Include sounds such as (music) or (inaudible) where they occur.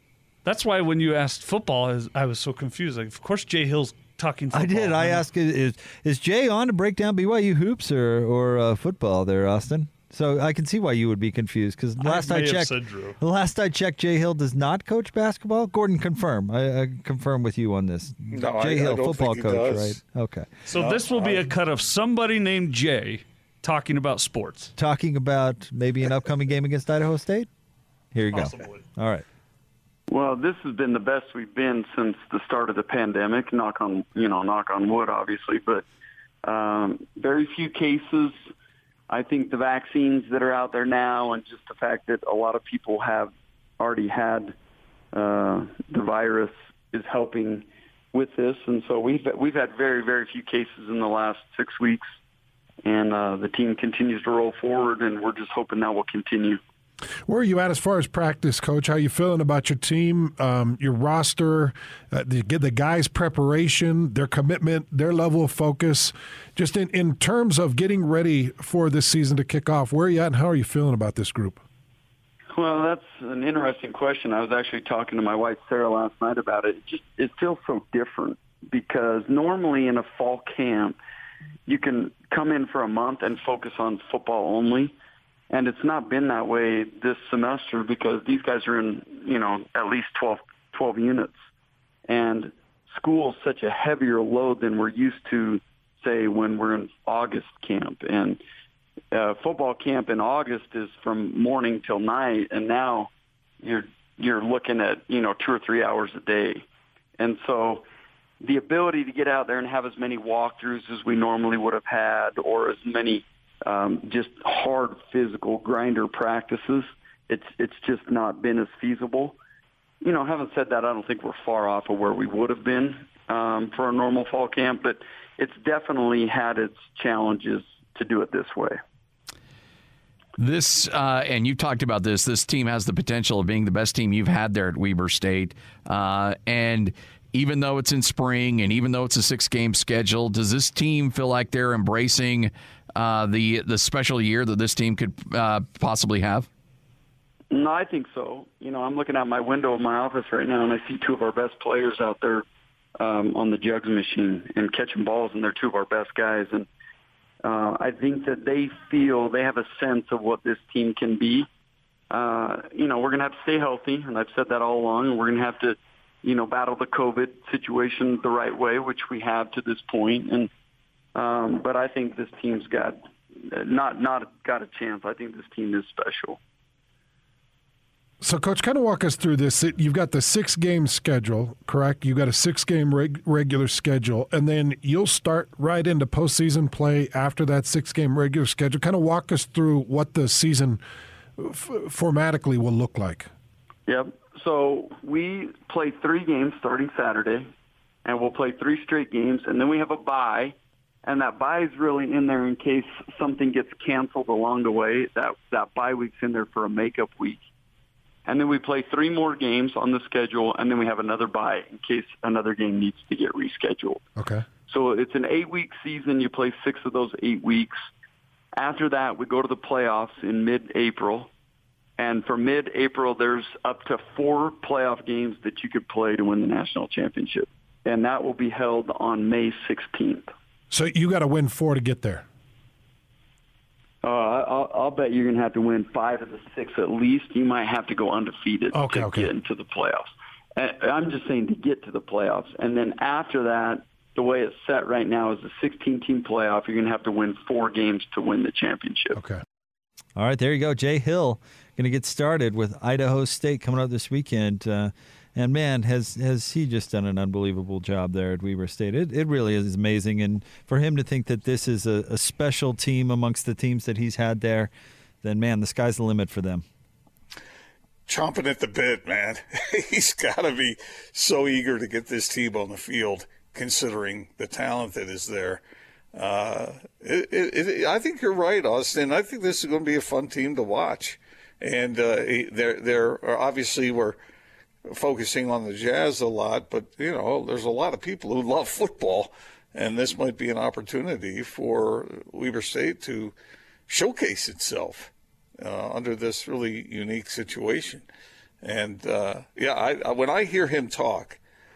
That's why when you asked football, I was so confused. Like, of course, Jay Hill's talking. Football. I did. I asked, is is Jay on to break down BYU hoops or or uh, football there, Austin? So I can see why you would be confused because last I, I checked, last I checked, Jay Hill does not coach basketball. Gordon, confirm. I, I confirm with you on this. No, Jay I, Hill, I football coach, right? Okay. So no, this will be a cut of somebody named Jay talking about sports, talking about maybe an upcoming game against Idaho State. Here you Possibly. go. All right. Well, this has been the best we've been since the start of the pandemic. Knock on, you know, knock on wood, obviously, but um, very few cases I think the vaccines that are out there now, and just the fact that a lot of people have already had uh, the virus, is helping with this. And so we've we've had very very few cases in the last six weeks, and uh, the team continues to roll forward, and we're just hoping that will continue. Where are you at as far as practice, coach? How are you feeling about your team, um, your roster, uh, the, the guys' preparation, their commitment, their level of focus? Just in, in terms of getting ready for this season to kick off, where are you at and how are you feeling about this group? Well, that's an interesting question. I was actually talking to my wife Sarah last night about it. It just it feels so different because normally in a fall camp, you can come in for a month and focus on football only and it's not been that way this semester because these guys are in, you know, at least 12, 12 units. And school's such a heavier load than we're used to, say, when we're in August camp. And uh, football camp in August is from morning till night, and now you're you're looking at you know two or three hours a day, and so the ability to get out there and have as many walkthroughs as we normally would have had, or as many um, just hard physical grinder practices. It's it's just not been as feasible. You know, having said that, I don't think we're far off of where we would have been um, for a normal fall camp, but it's definitely had its challenges to do it this way. This, uh, and you talked about this, this team has the potential of being the best team you've had there at Weber State. Uh, and even though it's in spring and even though it's a six game schedule, does this team feel like they're embracing uh, the the special year that this team could uh, possibly have? No, I think so. You know, I'm looking out my window of my office right now, and I see two of our best players out there um, on the jugs machine and catching balls, and they're two of our best guys. And uh, I think that they feel they have a sense of what this team can be. Uh, you know, we're going to have to stay healthy, and I've said that all along. And we're going to have to, you know, battle the COVID situation the right way, which we have to this point. And um, but I think this team's got not not got a chance. I think this team is special. So, coach, kind of walk us through this. You've got the six game schedule, correct? You've got a six game reg- regular schedule, and then you'll start right into postseason play after that six game regular schedule. Kind of walk us through what the season f- formatically will look like. Yep. So, we play three games starting Saturday, and we'll play three straight games, and then we have a bye and that bye is really in there in case something gets canceled along the way. That that bye week's in there for a makeup week, and then we play three more games on the schedule, and then we have another bye in case another game needs to get rescheduled. Okay. So it's an eight-week season. You play six of those eight weeks, After that, we go to the playoffs in mid-April. And for mid-April, there's up to four playoff games that you could play to win the national championship. And that will be held on May 16th. So you got to win four to get there. Uh, I'll, I'll bet you're going to have to win five of the six at least. You might have to go undefeated Okay, to okay. get into the playoffs. And I'm just saying to get to the playoffs. And then after that, the way it's set right now is a 16-team playoff. You're going to have to win four games to win the championship. Okay. All right, there you go. Jay Hill going to get started with Idaho State coming up this weekend. Uh, and man, has has he just done an unbelievable job there at Weber State? It it really is amazing. And for him to think that this is a, a special team amongst the teams that he's had there, then man, the sky's the limit for them. chomping at the bit, man. (laughs) He's got to be so eager to get this team on the field, considering the talent that is there. Uh, it, it, it, I think you're right, Austin. I think this is going to be a fun team to watch, and uh, they're they're obviously we're focusing on the Jazz a lot, but you know, there's a lot of people who love football, and this might be an opportunity for Weber State to showcase itself uh, under this really unique situation. And uh, yeah, I, I, when I hear him talk,